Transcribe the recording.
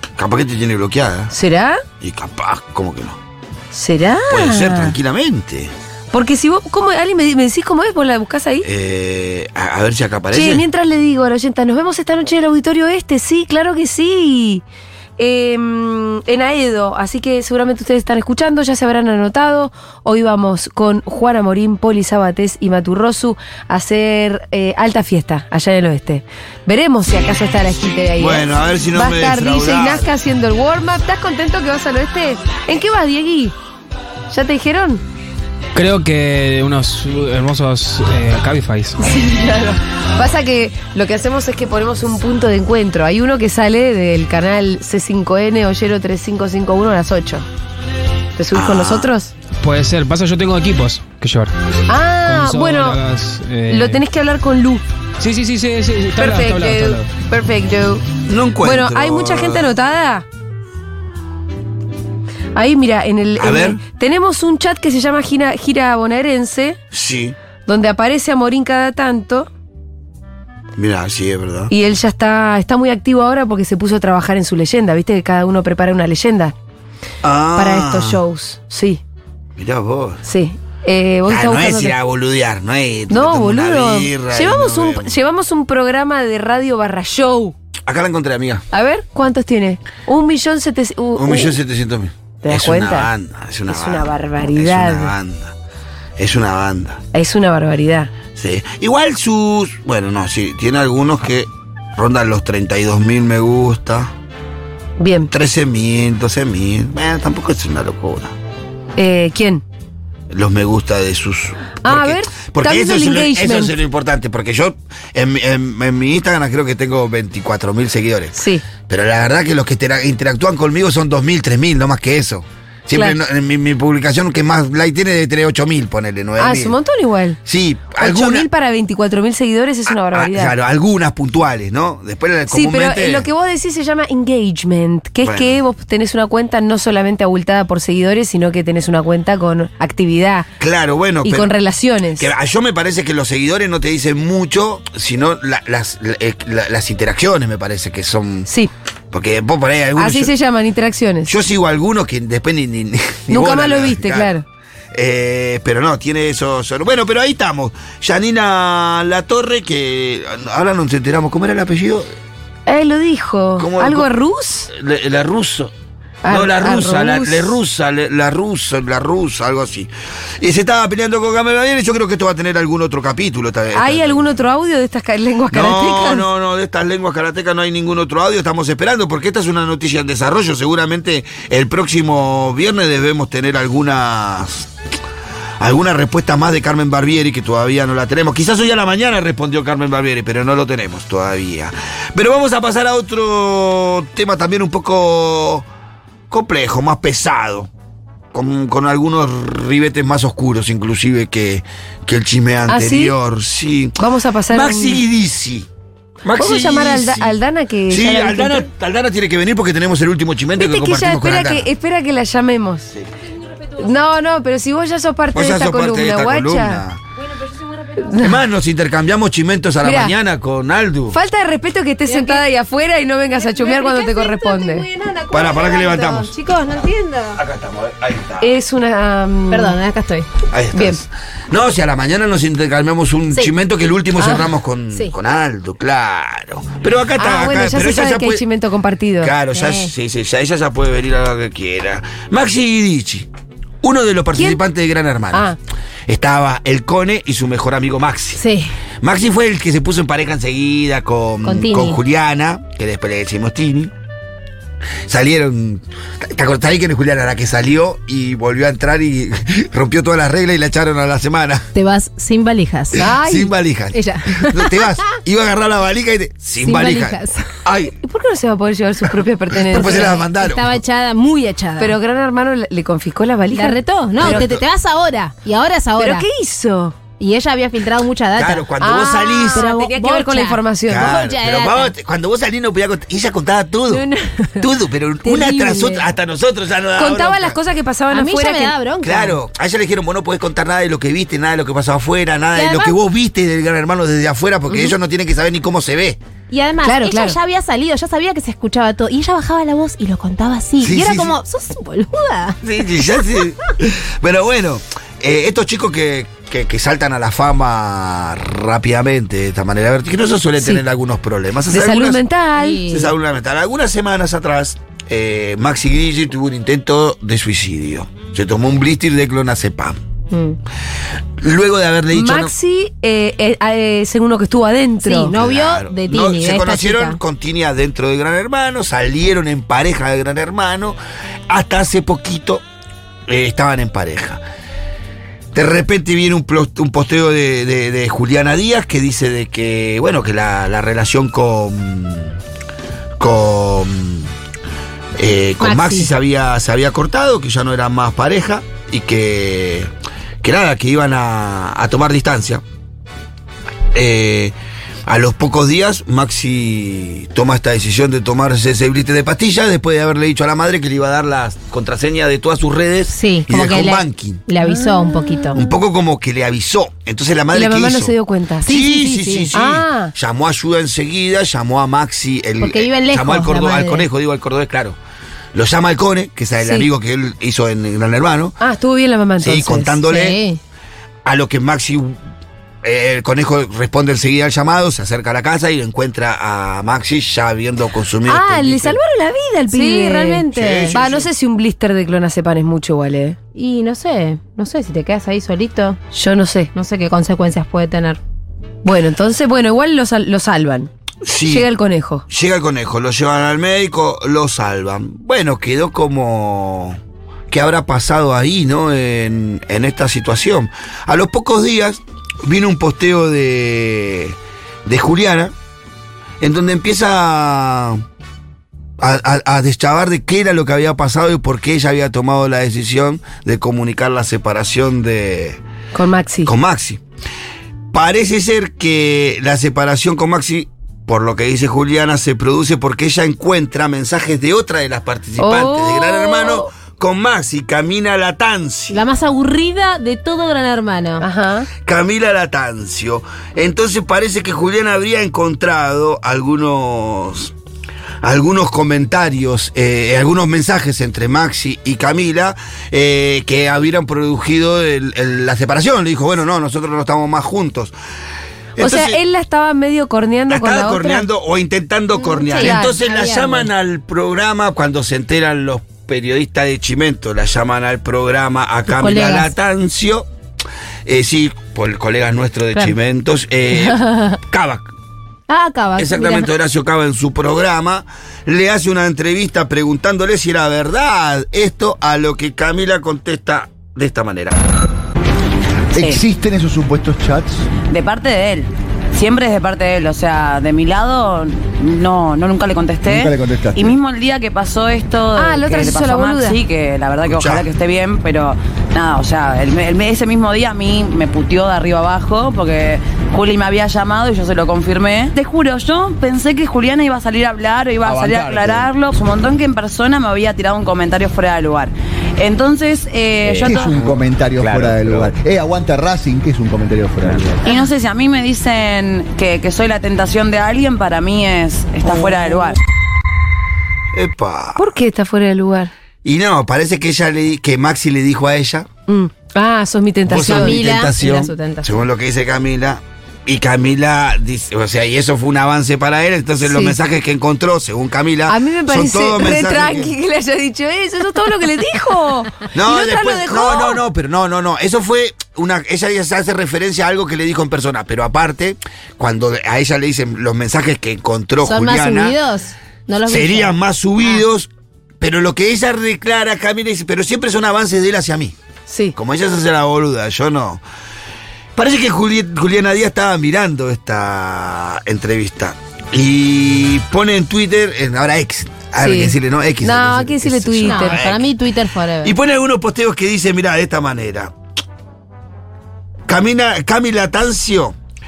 Capaz que te tiene bloqueada. ¿Será? Y capaz, ¿cómo que no? ¿Será? Puede Ah. ser, tranquilamente. Porque si vos, ¿cómo, alguien me, di- me decís cómo es, vos la buscás ahí. Eh, a, a ver si acá aparece. Che, mientras le digo a la oyenta, nos vemos esta noche en el auditorio este, sí, claro que sí. Em, en Aedo, así que seguramente ustedes están escuchando, ya se habrán anotado. Hoy vamos con Juana Morín, Poli Sabatés y Maturrosu a hacer eh, alta fiesta allá en el oeste. Veremos si acaso está la gente de ahí. ¿eh? Bueno, a ver si no Va a me estar DJ defraudaron. Nazca haciendo el warm-up. ¿Estás contento que vas al oeste? ¿En qué vas, Diegui? ¿Ya te dijeron? Creo que unos hermosos eh, Cabifys. Sí, claro. Pasa que lo que hacemos es que ponemos un punto de encuentro. Hay uno que sale del canal C5N Ollero 3551 a las 8. ¿Te subís con nosotros? Puede ser. Pasa, yo tengo equipos que llevar. Ah, Consolas, bueno, eh, lo tenés que hablar con Lu. Sí, sí, sí, sí. sí, está hablado, está Perfecto, hablado, está hablado. perfecto. No encuentro. Bueno, ¿hay mucha gente anotada? Ahí, mira, en el, A en ver. el- tenemos un chat que se llama Gira, Gira Bonaerense, Sí, donde aparece a Morín cada tanto. mira, sí, es verdad. Y él ya está, está muy activo ahora porque se puso a trabajar en su leyenda, viste que cada uno prepara una leyenda Ah, para estos shows. Sí, Mirá vos. sí. Eh, vos Ah, estás no es buscándote- ir a boludear, no es. te No, tomo una boludo. birra y Llevamos, nos un, vemos. llevamos un programa de radio barra show. Acá la encontré, amiga. A ver, ¿cuántos tiene? Un millón setecientos. Un millón setecientos mil. Uh, ¿Te das es cuenta? Una banda, es una Es una banda. barbaridad. Es una banda. Es una banda. Es una barbaridad. Sí. Igual sus. Bueno, no, sí. Tiene algunos que rondan los 32.000 me gusta. Bien. 13.000, 12.000. Bueno, tampoco es una locura. Eh, ¿Quién? Los me gusta de sus. Ah, a ver, Porque también eso el es, lo, eso engagement. es lo importante. Porque yo en, mi- en- en mi Instagram creo que tengo 24.000 seguidores. Sí. Pero la verdad que los que intera- interactúan conmigo son 2.000, 3.000, no más que eso. Siempre Claro. no- en mi, mi publicación que más like tiene debe tener 8.000, ponele 9.000. Ah, es un montón igual. Sí, 8.000 algunas. para 24.000 seguidores es una Ah, barbaridad. claro, algunas puntuales, ¿no? Después la Sí, pero comúnmente- eh, lo que vos decís se llama engagement, que es Bueno. que vos tenés una cuenta no solamente abultada por seguidores, sino que tenés una cuenta con actividad Claro, bueno. y pero- con relaciones. que a- yo me parece que los seguidores no te dicen mucho, sino la- las, la- eh, la- las interacciones me parece que son... Sí, Porque vos por ahí algunos... así yo, se llaman interacciones. yo sigo algunos que después ni... ni- ni- ni Nunca bola más lo le dan, viste, claro. Eh, pero no, tiene esos... Bueno, pero ahí estamos. Yanina La Torre, que ahora nos enteramos. ¿Cómo era el apellido? Él Eh, lo dijo. ¿Cómo- ¿Algo cómo- rus? Le- la ruso. Ah, no, la ah, rusa, la, rus. le rusa, le- la rusa, la rusa, algo así. Y se estaba peleando con Camila Valera y yo creo que esto va a tener algún otro capítulo. esta- esta- ¿Hay algún otro audio de estas ca- lenguas No, karatecas? no, no, de estas lenguas karatecas no hay ningún otro audio, estamos esperando, porque esta es una noticia en desarrollo. Seguramente el próximo viernes debemos tener algunas. Alguna respuesta más de Carmen Barbieri que todavía no la tenemos. Quizás hoy a la mañana respondió Carmen Barbieri, pero no lo tenemos todavía. Pero vamos a pasar a otro tema también un poco complejo, más pesado, con, con algunos ribetes más oscuros inclusive que, que el chisme ¿Ah, sí? anterior. sí? Vamos a pasar Maxi un- Guidisi. Maxi ¿Podemos llamar a Guidisi. Alda- Aldana que Sí, ya la Aldana, Aldana tiene que venir porque tenemos el último chimente que Viste que ella compartimos con espera Aldana. que, espera que la llamemos. No, no, pero si vos ya sos parte Vos de ya esta sos columna, parte de esta guacha. columna. Además, nos intercambiamos chimentos a la Mirá. mañana con Aldu. Falta de respeto que estés sentada ahí afuera y no vengas a chumear cuando te corresponde. Pará, pará que levantamos. Chicos, no entiendo. Acá estamos, ahí está. Es una. um, Perdón, acá estoy. Ahí estás. Bien. No, si a la mañana nos intercambiamos un Sí. chimento que el último Ah, cerramos con, sí. con Aldo, claro. Pero acá está, Ah, acá, bueno, ya pero se ella sabe ya que hay puede- chimento compartido. Eh. Claro, ya, sí, sí, ya ella ya puede venir a lo que quiera. Maxi Guidici, uno de los participantes de Gran Hermano. Ah. Estaba el Cone y su mejor amigo Maxi. Sí. Maxi fue el que se puso en pareja enseguida con, Con Tini. con Juliana, que después le decimos Tini. Salieron. ¿Te acordás ahí que no es Juliana la que salió y volvió a entrar y rompió todas las reglas y la echaron a la semana? Te vas sin valijas. Ay. sin valijas. Ella. No, te vas. Iba a agarrar la valija y te. Sin, Sin valijas. valijas. Eh, Ay, ¿Y por qué no se va a poder llevar sus propias después se pertenencias? las mandaron. Estaba echada, muy echada. Pero Gran Hermano le- le confiscó la valija. la retó. No, Pero- te, te- te vas ahora. Y ahora es ahora. ¿Pero qué hizo? Y ella había filtrado mucha data. Ah, Claro, cuando vos salís- Pero Ah, tenía que ver con la información. Claro, Mucha pero data. vamos, te- cuando vos salís no podías contar. Ella contaba todo. No, no. Todo, pero una Terrible. tras otra. Hasta nosotros ya no daba Contaba Ah, bronca. las cosas que pasaban A mí afuera. ya me que- da bronca. Claro, a ella le dijeron, vos no podés contar nada de lo que viste, nada de lo que pasó afuera, nada Y de lo además- que vos viste del gran hermano desde afuera, porque ellos no tienen que saber ni cómo se ve. Y además, Claro, ella claro. ya había salido, ya sabía que se escuchaba todo. Y ella bajaba la voz y lo contaba así. Sí, y era sí, como, sos boluda. Sí, sí, ya sí. Pero bueno, eh, estos chicos que, que- que saltan a la fama rápidamente de esta manera vertiginosa suelen Sí. tener algunos problemas. Hace De salud algunas- mental. de salud mental. Algunas semanas atrás, eh, Maxi Grigi tuvo un intento de suicidio. Se tomó un blister de clonazepam. Luego de haberle dicho... no- Mm. Maxi, eh, eh, eh, es uno que estuvo adentro. Sí, novio Claro. de Tini. No, de se esta conocieron chica. con Tini adentro de Gran Hermano, salieron en pareja de Gran Hermano, hasta hace poquito eh, estaban en pareja. De repente viene un, plos- un posteo de, de- de Juliana Díaz que dice de que, bueno, que la, la relación con. con. eh, con Maxi, Maxi se, había, se había cortado, que ya no eran más pareja y que. que nada, que iban a- a tomar distancia. Eh, a los pocos días, Maxi toma esta decisión de tomarse ese blister de pastillas después de haberle dicho a la madre que le iba a dar las contraseñas de todas sus redes Sí, y como dejó que un le, banking. le avisó un poquito. Un poco como que le avisó. Entonces la Y madre la ¿qué mamá no hizo? se dio cuenta. Sí, sí, sí, sí. sí. Ah. Llamó ayuda enseguida, llamó a Maxi. El, Porque viven lejos, Llamó al, la cordo- al madre. conejo, digo al cordobés, claro. Lo llama al cone, que es el Sí. amigo que él hizo en Gran Hermano. Ah, estuvo bien la mamá entonces. Sí, contándole. Sí. A lo que Maxi, eh, el conejo responde enseguida al llamado, se acerca a la casa y encuentra a Maxi ya habiendo consumido. Ah, este le líquido. salvaron la vida al Sí, pibe. realmente. Sí, sí, Va, sí. no sé si un blister de clonazepam es mucho igual, eh. Y no sé, no sé si te quedas ahí solito. Yo no sé. No sé qué consecuencias puede tener. Bueno, entonces, bueno, igual lo, sal- lo salvan. Sí. Llega el conejo. Llega el conejo, lo llevan al médico, lo salvan. Bueno, quedó como... ¿Qué habrá pasado ahí, no? En, en esta situación. A los pocos días vino un posteo de, de Juliana, en donde empieza a, a- a deschavar de qué era lo que había pasado y por qué ella había tomado la decisión de comunicar la separación de, Con Maxi. con Maxi. Parece ser que la separación con Maxi, por lo que dice Juliana, se produce porque ella encuentra mensajes de otra de las participantes de Gran Hermano con Maxi, Camila Latancio. La más aburrida de todo Gran Hermano. Ajá. Camila Latancio. Entonces parece que Juliana habría encontrado algunos algunos comentarios, eh, algunos mensajes entre Maxi y Camila eh, que habrían producido el- el- la separación. Le dijo, bueno, no, nosotros no estamos más juntos. o sea, él la estaba medio corneando La con la estaba otra. corneando o intentando cornear. sí, Entonces la había llaman al programa cuando se enteran los periodistas de Chimento, la llaman al programa a Camila colegas. Latancio. Eh, sí, por colegas nuestros de Claro. Chimentos. Eh, Cava, Ah, acaba. exactamente Horacio Cava en su programa, le hace una entrevista preguntándole si era verdad esto, a lo que Camila contesta de esta manera. ¿Existen esos supuestos chats? De parte de él. Siempre es de parte de él, o sea, de mi lado, no, no nunca le contesté. Nunca le contestaste. Y mismo el día que pasó esto, de Ah, la otra se que le hizo pasó la a Max, boluda. sí, que la verdad que Escuchá. ojalá que esté bien, pero nada, o sea, el- el- ese mismo día a mí me puteó de arriba abajo porque Juli me había llamado y yo se lo confirmé. Te juro, yo pensé que Juliana iba a salir a hablar o iba a, A salir a bancarte. aclararlo. Un montón que en persona me había tirado un comentario fuera de lugar. Entonces, eh, ¿Qué yo es to- un comentario Claro, fuera de pero- lugar? Eh, aguanta Racing, ¿qué es un comentario fuera de lugar? Y no sé si a mí me dicen que, que soy la tentación de alguien, para mí es está fuera de lugar. Epa. ¿Por qué está fuera de lugar? Y no, parece que ella le, que Maxi le dijo a ella, Mm. Ah, sos mi vos sos tentación. mi Camila tentación, era su tentación. según lo que dice Camila. Y Camila dice, o sea, y eso fue un avance para él, entonces los Sí. mensajes que encontró, según Camila, A mí me parece son todos re mensajes que- tranqui que... le haya dicho eso. Eso es todo lo que le dijo. No, y la otra después, lo dejó. no, no, no, pero no, no, no. Eso fue una. Ella ya se hace referencia a algo que le dijo en persona. Pero aparte, cuando a ella le dicen los mensajes que encontró ¿Son más Juliana, unidos? No los vi yo. serían más subidos. Ah. Pero lo que ella declara, Camila dice, pero siempre son avances de él hacia mí. Sí. Como ella se hace la boluda, yo no. Parece que Juli- Juliana Díaz estaba mirando esta entrevista. Y pone en Twitter, en- ahora ex. A ver, Sí. que decirle, Ah, no, X. No, hay hay que decirle qué sé yo. No, Twitter. para mí Twitter forever. Y pone algunos posteos que dicen, mira, de esta manera. Camina, Camila Tancio.